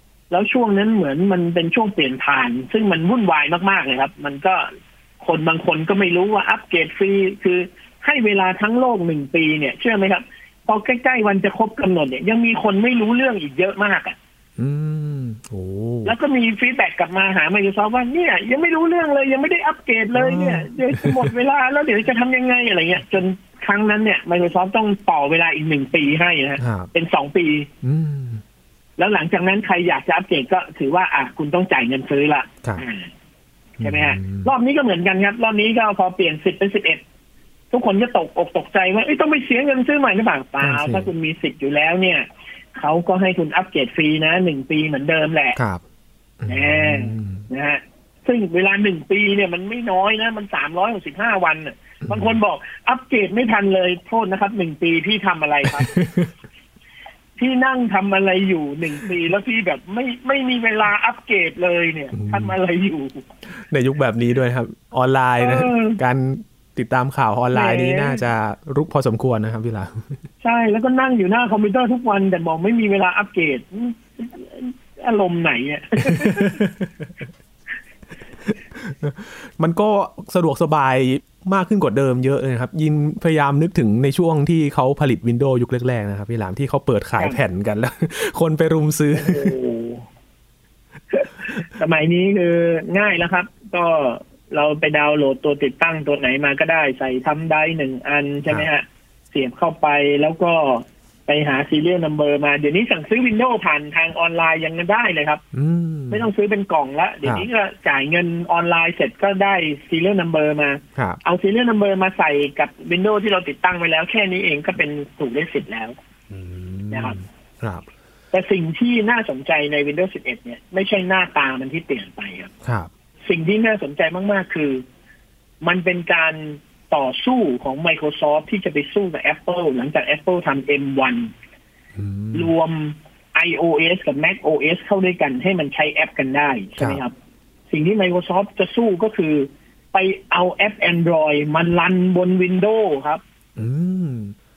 แล้วช่วงนั้นเหมือนมันเป็นช่วงเปลี่ยนผ่าน ซึ่งมันวุ่นวายมาก ๆ เลยครับ มันก็คนบางคนก็ไม่รู้ว่าอัปเกรดฟรี คือให้เวลาทั้งโลกหนึ่งปีเนี่ย เชื่อไหมครับ พอใกล้ ๆ วันจะครบกำหนดเนี่ยยังมีคนไม่รู้เรื่องอีกเยอะมากอะ อืมโอ้ แล้วก็มีฟีดแบ็กกลับมาหา Microsoft ว่าเนี่ย ยังไม่รู้เรื่องเลยยังไม่ได้อัปเกรดเลยเนี่ยเดี๋ยวจะหมดเวลาแล้วเดี๋ยวจะทำยังไงอะไรเงี้ยจนครั้งนั้นเนี่ย Microsoft ต้องต่อเวลาอีกหนึ่งปีให้นะฮะ ครับ เป็นสองปี อืม แล้วหลังจากนั้นใครอยากจะอัปเกรดก็ถือว่าอ่ะคุณต้องจ่ายเงินซื้อละ ครับ อ่า ใช่ไหมฮะ อื รอบนี้ก็เหมือนกันครับ รอบนี้ก็พอเปลี่ยนสิบเป็นสิบเอ็ดทุกคนก็ตกอกตกใจว่าเอ้ยต้องไปเสียเงินซื้อใหม่หรือเปล่าเปล่าถ้าคุณมีสิบอยู่แล้วเนี่ย เขาก็ให้คุณอัปเกรดฟรีนะหนึ่งปีเหมือนเดิมแหละ ครับ แน่ อืม นะฮะซึ่งเวลาหนึ่งปีเนี่ยมันไม่น้อยนะ มันสามร้อยหกสิบห้าวันน่ะ อืม บางคนบอกอัปเกรดไม่ทันเลยโทษนะครับหนึ่งปีพี่ทำอะไรครับ พี่นั่งทำอะไรอยู่หนึ่งปี แล้วพี่แบบไม่ไม่มีเวลาอัปเกรดเลยเนี่ยทำอะไรอยู่ ในยุคแบบนี้ด้วยนะครับ ออนไลน์นะ เออ การติดตามข่าวออนไลน์นี้ แหม น่าจะรุกพอสมควรนะครับพี่หลาม ใช่แล้วก็นั่งอยู่หน้าคอมพิวเตอร์ทุกวัน แต่บอกไม่มีเวลาอัปเกรดอืมอารมณ์ไหนอ่ะ มันก็สะดวกสบายมากขึ้นกว่าเดิมเยอะเลยนะครับ ยินพยายามนึกถึงในช่วงที่เขาผลิต Windows ยุคแรกๆนะครับพี่หลามที่เขาเปิดขาย ครับ แผ่นกันแล้ว คนไปรุมซื้อ โอ้โหสมัยนี้คือง่ายแล้วครับ ก็เราไปดาวน์โหลดตัวติดตั้งตัวไหนมาก็ได้ใส่ทำได้หนึ่งอันใช่ไหมฮะ เสียบเข้าไปแล้วก็ไปหาซีเรียลนัมเบอร์มา เดี๋ยวนี้สั่งซื้อวินโดว์ผ่านทางออนไลน์ยังได้เลยครับ อืม ไม่ต้องซื้อเป็นกล่องละเดี๋ยวนี้ก็จ่ายเงินออนไลน์เสร็จก็ได้ซีเรียลนัมเบอร์มา ครับ เอาซีเรียลนัมเบอร์มาใส่กับวินโดว์ที่เราติดตั้งไว้แล้ว แค่นี้เองก็เป็นถูกได้สิทธิ์แล้ว นะครับ ครับ แต่สิ่งที่น่าสนใจใน Windows 11 เนี่ยไม่ใช่หน้าตามันที่เปลี่ยนไปครับ ครับ สิ่งที่น่าสนใจมาก ๆ คือ มันเป็นการต่อสู้ของ Microsoft ที่จะไปสู้กับ Apple หลังจาก Apple ทำ M1 อืม รวม iOS กับ macOS เข้าด้วยกันให้มันใช้แอปกันได้ใช่ไหมครับ สิ่งที่ Microsoft จะสู้ก็คือ ไปเอาแอป Android มันรันบน Windows ครับ อืม